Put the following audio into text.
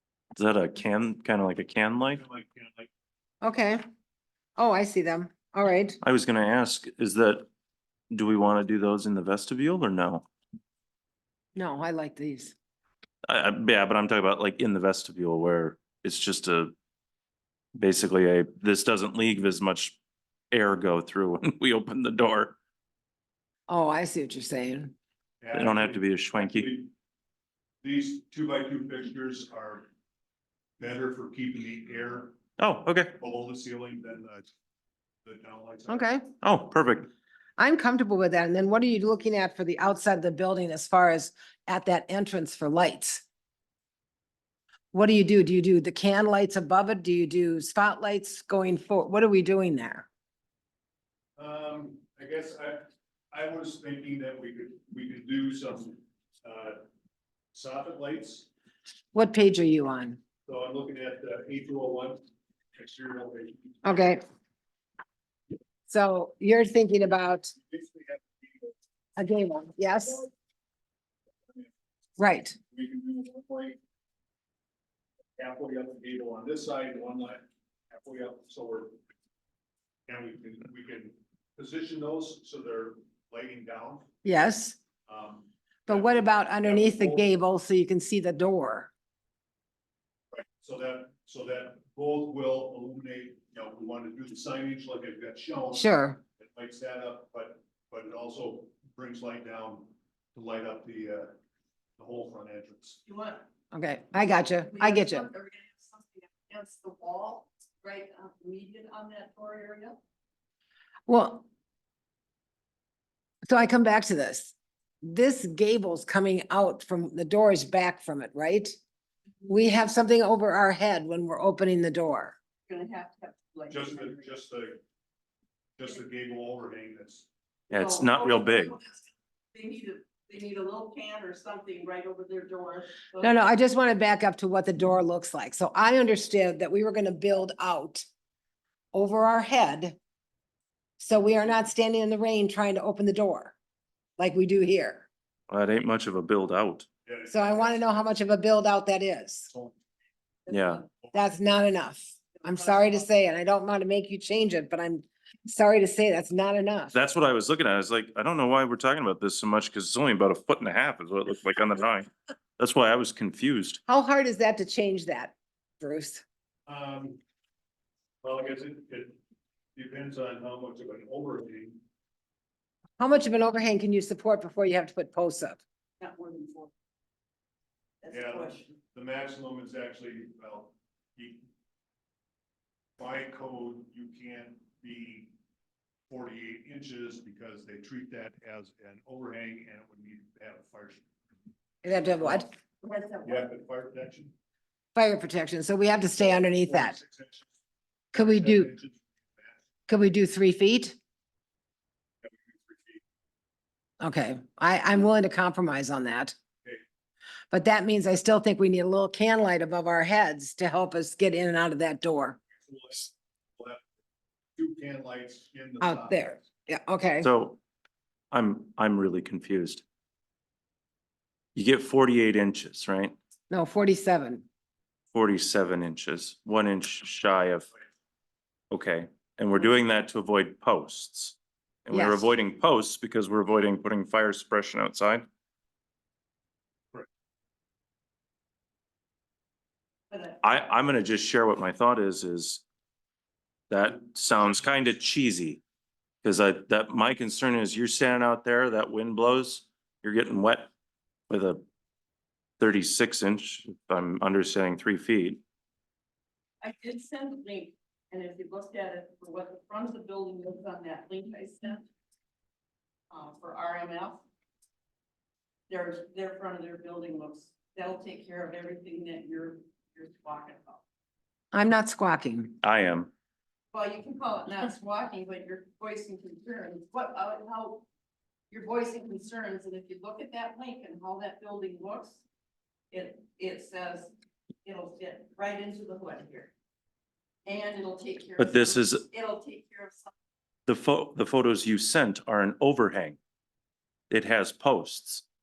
Is that a can, kind of like a can light? Downlight, downlight. Okay. Oh, I see them. All right. I was gonna ask, is that, do we want to do those in the vestibule or no? No, I like these. I, I, yeah, but I'm talking about like in the vestibule where it's just a, basically a, this doesn't leave as much air go through when we open the door. Oh, I see what you're saying. They don't have to be as schwanky. These two by two fixtures are better for keeping the air Oh, okay. below the ceiling than the, the downlights. are. Okay. Oh, perfect. I'm comfortable with that. And then what are you looking at for the outside of the building as far as at that entrance for lights? What do you do? Do you do the can lights above it? Do you do spotlights going for, what are we doing there? Um, I guess I, I was thinking that we could, we could do some, uh, soffit lights. What page are you on? So I'm looking at the eight two oh one exterior elevation. Okay. So you're thinking about Basically have to be a gay one, yes? Right. we can do one light halfway up the gable on this side, and one light halfway up, so we're, and we can, we can position those so they're lighting down. Yes. Um, But Yeah. what about underneath the both- gable so you can see the door? right, so that, so that both will illuminate, you know, we want to do the signage like I've got shown. Sure, It lights that up, but, but it also brings light down to light up the, uh, the whole front entrance. You want. okay, I got you, I get you. Are we gonna have something against the wall, right, uh, median on that door area? Well. So I come back to this. This gable's coming out from, the door is back from it, right? Mm-hmm. We have something over our head when we're opening the door. You're Gonna have to have. like, Just the, just the, just the gable overhang that's Yeah, it's no, not real no, big. oh, They need a, they need a little can or something right over their door. so No, no, I just want to back up to what the door looks like. So I understood that we were gonna build out over our head. So we are not standing in the rain trying to open the door like we do here. That ain't much of a build out. Yeah, it's- So I want to know how much of a build out that is. that's yeah. not- That's not enough. I'm sorry to say, and I don't want to make you change it, but I'm sorry to say that's not enough. That's what I was looking at. I was like, I don't know why we're talking about this so much because it's only about a foot and a half is what it looked like on the drawing. That's why I was confused. How hard is that to change that, Bruce? Um, well, I guess it, it depends on how much of an overhang. How much of an overhang can you support before you have to put posts up? Not more than four. That's Yeah. the question. The maximum is actually, well, you. By code, you can't be forty-eight inches because they treat that as an overhang and it would need to have a fire. You have to have what? That's that You one. have the fire protection. Fire protection. So we have to stay underneath that. 46 inches, Could we 47 do, inches, could we do three feet? that would be three feet. Okay, I, I'm willing to compromise on that. Okay. But that means I still think we need a little can light above our heads to help us get in and out of that door. We'll have- we'll have Two can lights in the. Out there. soffits. Yeah, okay. So I'm, I'm really confused. You get forty-eight inches, right? No, forty-seven. Forty-seven inches, one inch shy of, okay, and we're doing that to avoid posts. And we're Yes. avoiding posts because we're avoiding putting fire suppression outside. But, uh, I, I'm gonna just share what my thought is, is that sounds kind of cheesy. Cause I, that, my concern is you're standing out there, that wind blows, you're getting wet with a thirty-six inch, if I'm understanding three feet. I did send a link, and if you looked at it, for what the front of the building is on that link I sent. Uh, for RMF. Their, their front of their building looks, that'll take care of everything that you're, you're talking about. I'm not squawking. I am, Well, you can call it not squawking, but you're voicing concerns, what, uh, how. You're voicing concerns, and if you look at that link and how that building looks. It, it says, it'll fit right into the hood here. And it'll take care. of But this some- is- It'll take care of some, the pho- the photos you sent are an overhang. It has posts.